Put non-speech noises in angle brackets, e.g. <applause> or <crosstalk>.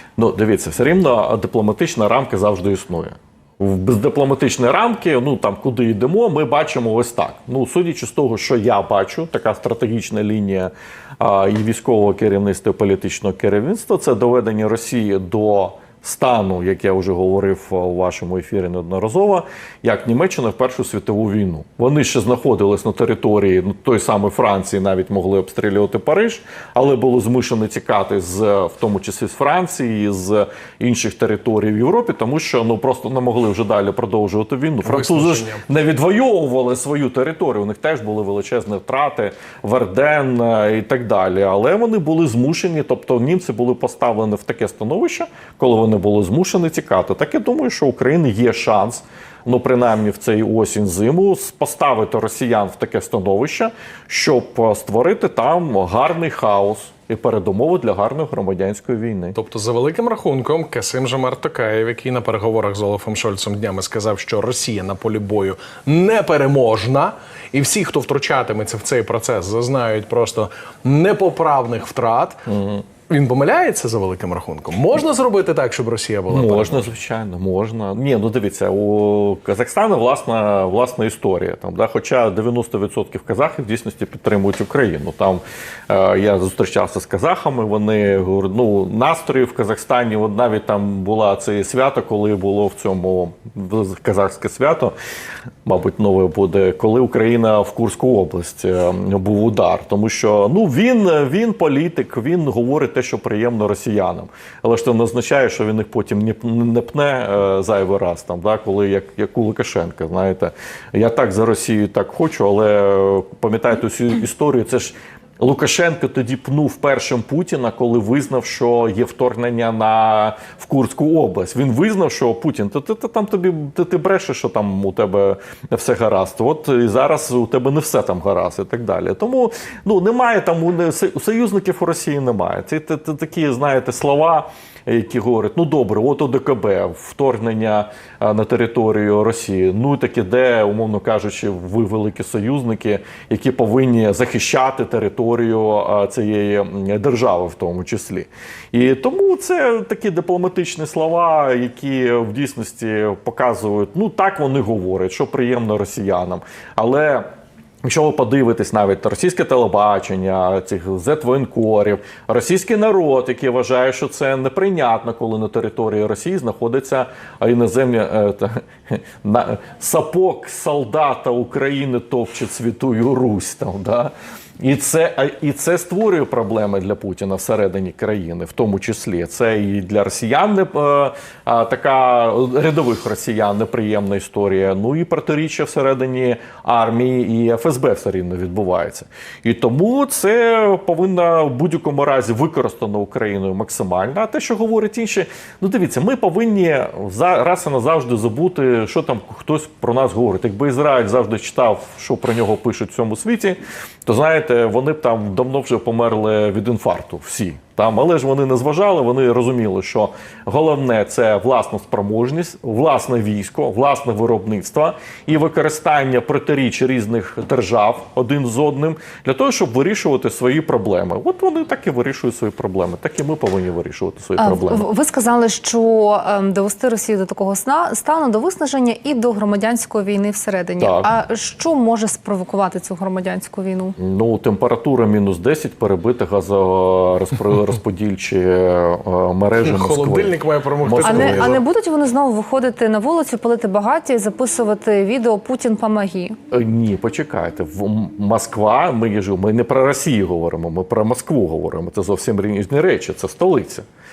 Ну, дивіться, все рівно дипломатична рамка завжди існує. В- бездипломатичні рамки, ну там куди йдемо, ми бачимо ось так. Ну, судячи з того, що я бачу, така стратегічна лінія а, і військового керівництва, і політичного керівництва це доведення Росії до стану, як я вже говорив у вашому ефірі неодноразово, як Німеччина в Першу світову війну. Вони ще знаходились на території ну, той самої Франції, навіть могли обстрілювати Париж, але були змушені тікати з в тому числі з Франції, з інших територій в Європі, тому що ну просто не могли вже далі продовжувати війну. Французи ж не відвоювали свою територію. У них теж були величезні втрати, Верден е, і так далі. Але вони були змушені, тобто німці були поставлені в таке становище, коли вони були змушені тікати. Так я думаю, що України є шанс. Ну, принаймні в цей осінь зиму поставити росіян в таке становище, щоб е, створити там гарний хаос і передумови для гарної громадянської війни. Тобто, за великим рахунком, Касим Жамар Токаєв, який на переговорах з Олафом Шольцем днями сказав, що Росія на полі бою непереможна, і всі, хто втручатиметься в цей процес, зазнають просто непоправних втрат. Він помиляється за великим рахунком. Можна зробити так, щоб Росія була Можна, переможна? звичайно, можна. Ні, ну дивіться, у Казахстану власна, власна історія. Там, да, хоча 90% казахів в дійсності підтримують Україну. Там е, я зустрічався з казахами, вони говорять, ну, настрої в Казахстані, от навіть там була це свято, коли було в цьому казахське свято, мабуть, нове буде, коли Україна в Курську область е, був удар. Тому що ну, він, він політик, він говорить те, що приємно росіянам. Але ж це не означає, що він їх потім не, пне е, зайвий раз, там, да, коли як, як у Лукашенка. Знаєте, я так за Росію так хочу, але е, пам'ятаєте цю історію, це ж. Лукашенко тоді пнув першим Путіна, коли визнав, що є вторгнення на в Курську область. Він визнав, що Путін, ти, ти, ти там тобі ти, ти брешеш, що там у тебе все гаразд. От і зараз у тебе не все там гаразд і так далі. Тому ну немає там у союзників у Росії немає. Це такі, знаєте, слова. Які говорять, ну добре, от ОДКБ, вторгнення на територію Росії. Ну таки, де, умовно кажучи, ви великі союзники, які повинні захищати територію цієї держави, в тому числі. І тому це такі дипломатичні слова, які в дійсності показують, ну так вони говорять, що приємно росіянам. Але Якщо ви подивитесь навіть російське телебачення, цих зет-воєнкорів, російський народ, який вважає, що це неприйнятно, коли на території Росії знаходиться іноземні е, <laughs> на, сапог солдата України топче святую Русь. Там, да? І це, і це створює проблеми для Путіна всередині країни, в тому числі. Це і для росіян не, е, така рядових росіян неприємна історія. Ну і протиріччя всередині армії і ФСБ все рівно відбувається. І тому це повинно в будь-якому разі використано Україною максимально. А те, що говорять інші, ну дивіться, ми повинні раз і назавжди забути, що там хтось про нас говорить. Якби Ізраїль завжди читав, що про нього пишуть в цьому світі, то знаєте, вони б там давно вже померли від інфаркту. Всі. Там, але ж вони не зважали, вони розуміли, що головне це власна спроможність, власне військо, власне виробництво і використання протиріч різних держав один з одним для того, щоб вирішувати свої проблеми. От вони так і вирішують свої проблеми. Так і ми повинні вирішувати свої проблеми. Ви сказали, що ем, довести Росію до такого сна стану до виснаження і до громадянської війни всередині. Так. А що може спровокувати цю громадянську війну? Ну, температура мінус 10, перебити газорозподільчі е, мережі Москви. Холодильник має перемогти. А не, а не будуть вони знову виходити на вулицю, палити багаття і записувати відео Путін помоги? Е, Ні, почекайте. В Москва, ми є ж- ми не про Росію говоримо, ми про Москву говоримо. Це зовсім різні речі, це столиця.